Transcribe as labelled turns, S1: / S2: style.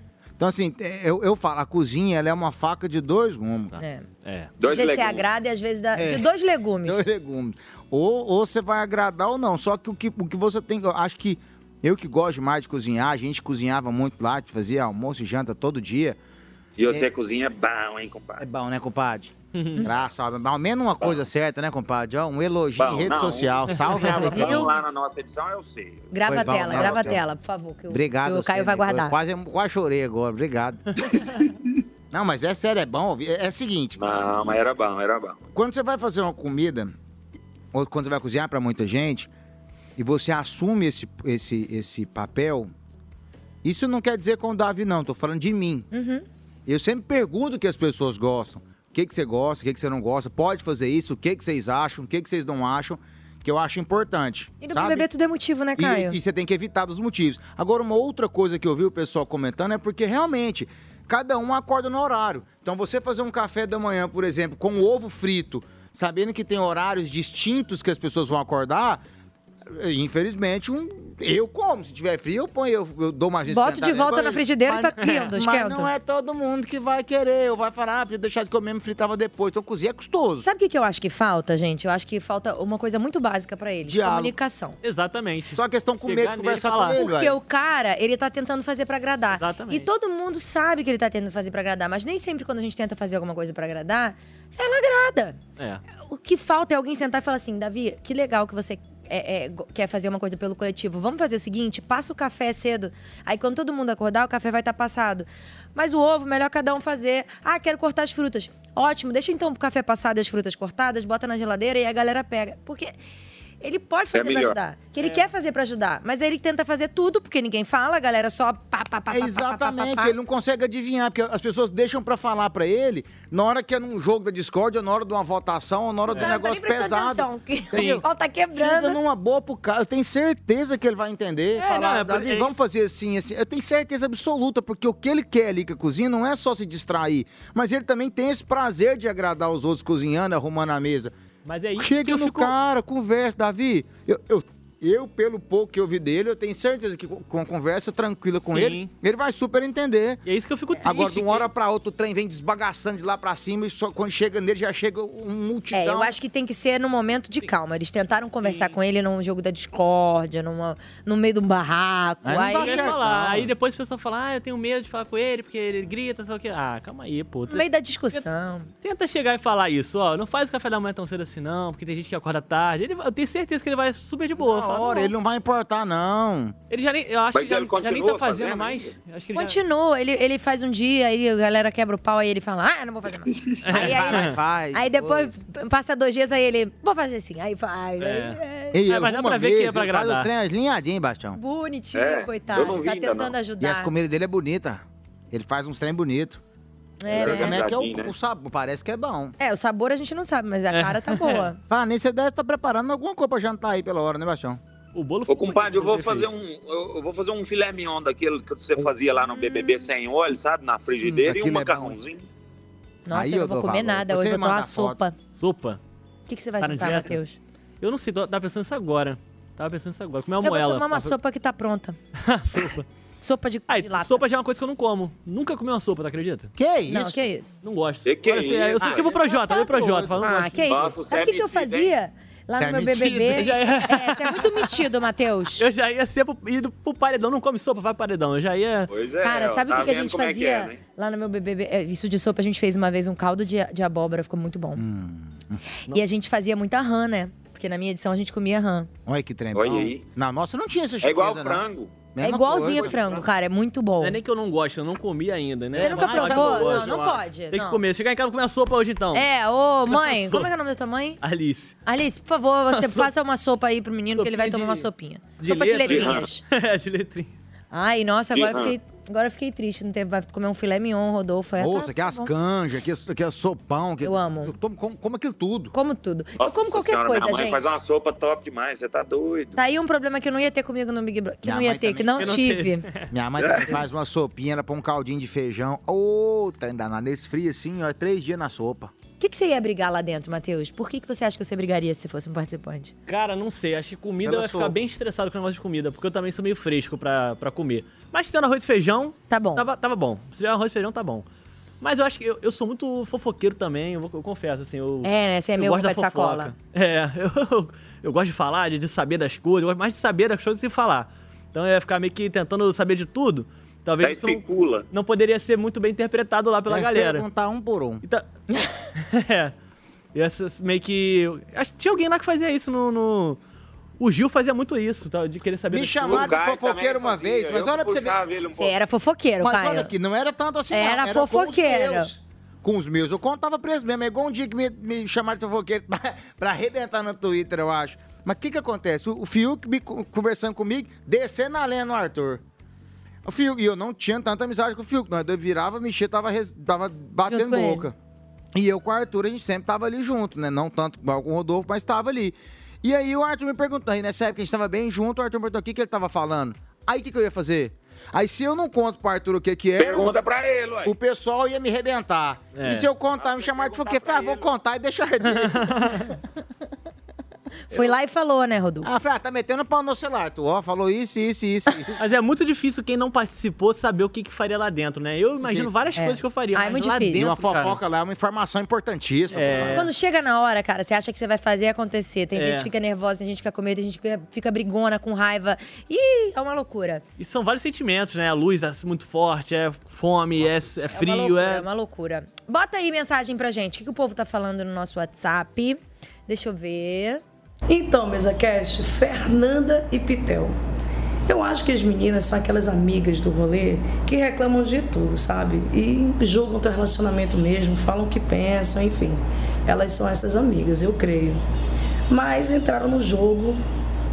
S1: Então, assim, é, eu, eu falo, a cozinha ela é uma faca de dois gumes, cara.
S2: É.
S3: É.
S2: às vezes você agrada e às vezes dá.
S1: É.
S2: De dois legumes.
S1: Dois legumes. Ou, ou você vai agradar ou não. Só que o que, o que você tem. eu Acho que eu que gosto mais de cozinhar, a gente cozinhava muito lá, a gente fazia almoço e janta todo dia.
S4: E você cozinha é bom, hein, compadre?
S1: É bom, né, compadre? Graças a Deus. Ao menos uma coisa certa, né, compadre? Ó, um elogio em rede
S4: não, um
S1: social.
S4: o-
S1: Salve
S4: Tava
S1: essa
S4: bom lá na nossa edição, eu sei.
S2: Grava
S1: Foi
S2: a
S1: bom,
S2: tela,
S1: né,
S2: grava a
S1: Rafael?
S2: tela, por favor. Que eu-
S1: Obrigado.
S2: que o
S1: você,
S2: Caio vai
S1: né? Eu
S2: guardar.
S1: Quase, quase chorei agora, obrigado. não, mas é sério, é bom. ouvir. É, é seguinte,
S4: Não, mas era bom, era bom.
S1: quando você vai fazer uma comida, ou quando você vai cozinhar pra muita gente, e você assume esse, esse, esse papel, isso não quer dizer com o Davi, não, tô falando de mim. Eu sempre pergunto o que as pessoas gostam. O que, que você gosta, o que, que você não gosta, pode fazer isso, o que, que vocês acham, o que, que vocês não acham, que eu acho importante.
S2: E no
S1: sabe?
S2: bebê tudo é motivo, né,
S1: E-
S2: Caio?
S1: E, você tem que evitar dos motivos. Agora, uma outra coisa que eu vi o pessoal comentando é porque realmente cada um acorda no horário. Então, você fazer um café da manhã, por exemplo, com ovo frito, sabendo que tem horários distintos que as pessoas vão acordar. eh, Infelizmente, um, eu como. Se tiver frio, eu ponho, eu, eu dou uma gente
S2: Boto
S1: esquentada.
S2: de volta
S1: Mas-
S2: na frigideira e tá
S1: mas-
S2: quente,
S1: Mas
S2: esquenta.
S1: não é todo mundo que vai querer. Ou vai falar, ah, podia deixar de comer, me fritava depois. Então, cozinha é custoso.
S2: Sabe o que, que eu acho que falta, gente? Eu acho que falta uma coisa muito básica pra eles:
S1: Diálogo.
S2: comunicação.
S3: Exatamente.
S1: Só que eles estão com
S3: Chegar
S1: medo de
S3: nele e
S1: conversar
S3: falar.
S1: com ele,
S2: Porque
S1: velho.
S2: o cara, ele tá tentando fazer pra agradar.
S3: Exatamente.
S2: E todo mundo sabe que ele tá tentando fazer pra agradar, mas nem sempre quando a gente tenta fazer alguma coisa pra agradar, ela agrada.
S3: É.
S2: O que falta é alguém sentar e falar assim, Davi, que legal que você é, é, go- quer fazer uma coisa pelo coletivo. Vamos fazer o seguinte, passa o café cedo. Aí quando todo mundo acordar, o café vai estar passado. Mas o ovo, melhor cada um fazer. Ah, quero cortar as frutas. Ótimo, deixa então o café passado e as frutas cortadas, bota na geladeira e a galera pega. Porque ele pode fazer pra
S1: melhor.
S2: ajudar. Que ele
S1: É.
S2: quer fazer pra ajudar. Mas aí ele tenta fazer tudo, porque ninguém fala, a galera só pá, pá, pá,
S1: É exatamente, ele não consegue adivinhar, porque as pessoas deixam pra falar pra ele na hora que é num jogo da discórdia, na hora de uma votação, ou na hora de um
S2: Cara, tá
S1: negócio
S2: nem prestando
S1: pesado.
S2: atenção, que
S1: Entendeu?
S2: o pau tá quebrando.
S1: Chega numa boa pro cara, eu tenho certeza que ele vai entender.
S2: É,
S1: falar,
S2: não, é por-
S1: Davi,
S2: é
S1: vamos
S2: isso.
S1: fazer assim, assim. Eu tenho certeza absoluta, porque o que ele quer ali com a cozinha não é só se distrair, mas ele também tem esse prazer de agradar os outros cozinhando, arrumando a mesa.
S3: Mas é isso
S1: Chega
S3: que eu
S1: no
S3: fico...
S1: cara, conversa, Davi. Eu, eu, Eu, pelo pouco que eu vi dele, eu tenho certeza que com uma conversa tranquila com
S3: Sim.
S1: ele, ele vai super entender.
S3: E é isso que eu fico triste.
S1: Agora, de uma
S3: que-
S1: hora pra outra, o trem vem desbagaçando de lá pra cima e só quando chega nele já chega um multidão.
S3: Então,
S2: É, eu acho que tem que ser num momento de calma. Eles tentaram conversar com ele num jogo da discórdia, numa, no meio de um barraco.
S3: Aí,
S2: Aí,
S3: não dá certo. falar. aí depois o pessoal fala, ah, eu tenho medo de falar com ele, porque ele grita, sei lá o quê. Ah, calma aí, pô.
S2: no meio da discussão.
S3: Tenta chegar e falar isso, ó. Não faz o café da manhã tão cedo assim, não, porque tem gente que acorda tarde. Ele, vai- eu tenho certeza que ele vai super de boa.
S1: Na
S3: fala,
S1: hora, ele não vai importar, não.
S3: Ele já nem. Eu acho
S1: Mas
S3: que já,
S1: ele
S3: já nem
S1: continua
S3: tá fazendo,
S1: fazendo
S3: mais. Acho que ele já-
S2: Continua, ele, ele faz um dia, aí a galera quebra o pau, aí ele fala, ah, não vou fazer mais. Aí, aí-
S1: Vai, vai,
S2: aí depois, passa dois dias, aí ele, vou fazer assim. Aí faz. aí-
S1: E
S3: É, mas dá
S1: alguma
S3: pra ver que é
S1: vez
S3: pra
S1: ele faz
S3: agradar.
S1: os trem linhadinhos, Bastião.
S2: Bonitinho,
S4: É,
S2: coitado. tá tentando ajudar.
S1: E as comidas dele é bonita. Ele faz uns trem bonito.
S2: É,
S1: Sei
S2: né?
S1: Como é que é
S2: Jardim, né?
S1: o, o sabor? Parece que é bom.
S2: É, o sabor a gente não sabe, mas a
S3: É.
S2: cara tá boa.
S1: Ah, nem você deve estar preparando alguma coisa pra jantar aí pela hora, né, Bastião?
S3: O bolo
S4: Ô, compadre, eu
S1: é
S4: vou fazer um, eu eu vou fazer um filé mignon daquele que você fazia lá no BBB sem óleo, sabe? Na frigideira e um
S1: Hum. aquilo é bom,
S4: macarrãozinho.
S2: Nossa, eu não vou comer nada. Hoje eu vou tomar sopa.
S3: Sopa?
S2: O que, que você vai
S3: Tá na
S2: jantar,
S3: dieta?
S2: Matheus?
S3: Eu não sei, tô- tava pensando isso agora. Tava pensando isso agora. Comer
S2: Eu
S3: uma moela.
S2: vou tomar uma
S3: Tava-
S2: sopa que tá pronta.
S3: sopa.
S2: Sopa de,
S3: Ai,
S2: de lata.
S3: Sopa já é uma coisa que eu não como. Nunca comi uma sopa, tá acredita?
S1: Que é isso?
S2: Não, que É isso?
S3: Não gosto.
S4: que é
S3: Olha, assim,
S4: isso?
S3: Eu sou tipo Projota, eu Projota. falo, não
S2: Ah,
S3: gosto.
S2: que isso?
S1: é
S2: Sabe o que, que eu fazia? Lá
S3: Você
S2: no
S3: é
S2: meu
S3: metido,
S2: BBB.
S3: hein? Já
S2: É, você é muito metido, Matheus.
S3: Eu já ia ser pro, ido pro paredão, não come sopa, vai pro paredão. Eu já ia.
S4: Pois é,
S1: É,
S4: tá
S2: Cara, sabe
S1: tá
S2: o que, que a gente fazia
S1: né?
S4: né?
S2: lá no meu BBB? É, Isso de sopa, a gente fez uma vez um caldo de, de abóbora, ficou muito bom.
S3: Hum.
S2: E a gente fazia muita rã, né? Porque na minha edição a gente comia rã.
S1: Olha que trem.
S4: Olha
S1: bom.
S4: aí.
S1: Na nossa não tinha essa
S4: É igual
S1: chiqueza, não.
S4: frango.
S2: é
S1: Mesma
S2: igualzinho
S1: coisa.
S2: frango, cara, é muito bom.
S3: Não é nem que eu não gosto, eu não comi ainda, né?
S2: Você nunca
S3: Mas eu acho
S2: provou?
S3: que eu gosto,
S2: Não, não
S3: eu acho.
S2: pode,
S3: Tem
S2: não.
S3: que comer. Chegar em casa e comer uma sopa hoje então.
S2: É, ô mãe,
S3: Sopa.
S2: como é que é o nome da tua mãe?
S3: Alice.
S2: Alice, por favor, você
S3: Sopa.
S2: passa uma sopa aí pro menino que ele vai tomar uma sopinha. sopa de
S3: letra.
S2: letrinhas.
S3: É, de letrinhas.
S2: Ai, nossa, agora
S1: De
S2: eu
S1: rã.
S2: fiquei, agora eu fiquei triste. Não teve, vai comer um filé mignon, Rodolfo. é, tá-
S1: Nossa, que
S2: tá
S1: as
S2: bom.
S1: canjas, que as, que as sopão. Que eu amo. Eu tomo, como, como aquilo tudo.
S2: Como tudo.
S4: Nossa
S2: eu como qualquer
S4: senhora,
S2: coisa,
S4: minha mãe
S2: gente.
S4: faz uma sopa top demais, você tá doido.
S2: Tá aí um problema que eu não ia ter comigo no Big Brother. Que não ia ter, que não tive.
S1: Minha mãe também faz uma sopinha, ela põe um caldinho de feijão. Ô, tá enganado. Esse frio assim, ó, três dias na sopa.
S2: O que, que você ia brigar lá dentro, Matheus? Por que, que você acha que você brigaria se fosse um participante?
S3: Cara, não sei. Acho que comida
S2: Pela
S3: eu ia ficar
S2: sopa.
S3: bem estressado com o negócio de comida, porque eu também sou meio fresco pra, pra comer. Mas tendo arroz e feijão.
S2: Tá bom.
S3: Tava, tava bom. Se tiver arroz e feijão, tá bom. Mas eu acho que eu, eu sou muito fofoqueiro também, eu, vou- eu confesso, assim. Eu,
S2: É, né? Você é
S3: eu
S2: meio
S3: gosto da
S2: roupa de sacola.
S3: fofoca. É, eu, eu, gosto de falar, de, de saber das coisas, eu gosto mais de saber das coisas do que falar. Então eu ia ficar meio que tentando saber de tudo. Talvez
S4: Tá
S3: isso não-
S4: especula.
S3: não poderia ser muito bem interpretado lá
S2: É,
S3: pela
S1: Deve
S3: galera.
S1: perguntar um por um.
S3: É. E essas meio que. Acho que tinha alguém lá que fazia isso no. no- O Gil fazia muito isso, tá? de querer saber.
S1: Me
S3: das
S1: chamaram
S3: coisas.
S1: de fofoqueiro uma vez, mas olha pra você
S3: é um
S1: ver.
S2: Você era fofoqueiro,
S1: mas
S2: Caio.
S1: olha aqui, não era tanto assim,
S2: Era
S1: não. com os
S2: fofoqueiro.
S1: meus. Com os meus, eu contava pra eles mesmo. É igual um dia que me, me chamaram de fofoqueiro pra, pra arrebentar no Twitter, eu acho. Mas o que que acontece? O, o Fiuk me co- conversando comigo, descendo a lenha no Arthur. O Fiuk, e eu não tinha tanta amizade com o Fiuk, não. Eu virava, mexia, tava, res- tava batendo
S2: Junto com
S1: boca. E eu com o Arthur, a gente sempre tava ali junto, né? Não tanto igual com o Rodolfo, mas tava ali. E aí o Arthur me perguntou, aí nessa época a gente tava bem junto, o Arthur me perguntou o que, que ele tava falando. Aí o que, que eu ia fazer? Aí se eu não conto pro Arthur o que que é...
S4: Pergunta pra ele, ué.
S1: O pessoal ia me arrebentar.
S4: É.
S1: E se eu contar, me chamar de fofoqueiro, eu falei, ah, vou contar e deixa arder.
S2: Foi lá e falou, né, Rodolfo?
S1: Ah, falei, ah, tá metendo pau no celular, tu, ó, falou isso, isso, isso, isso.
S3: Mas é muito difícil quem não participou saber o que, que faria lá dentro, né? Eu imagino várias
S2: É.
S3: coisas que eu faria.
S2: Ah, é
S3: mas
S2: muito
S3: lá
S2: difícil.
S1: E
S3: dentro.
S1: uma fofoca
S3: cara,
S1: lá é uma informação importantíssima.
S3: É.
S2: Quando chega na hora, cara, você acha que você vai fazer acontecer. Tem
S3: É.
S2: gente que fica nervosa, tem gente que fica com medo, tem gente que fica brigona, com raiva. Ih, é uma loucura.
S3: E são vários sentimentos, né? A luz é muito forte, é fome, é, é
S2: é uma
S3: frio,
S2: loucura,
S3: é.
S2: uma loucura. Bota aí mensagem pra gente. O que, que o povo tá falando no nosso WhatsApp? Deixa eu ver.
S5: Então, mesa cash, Fernanda e Pitel. Eu acho que as meninas são aquelas amigas do rolê que reclamam de tudo, sabe? E julgam teu relacionamento mesmo, falam o que pensam, enfim. Elas são essas amigas, eu creio. Mas entraram no jogo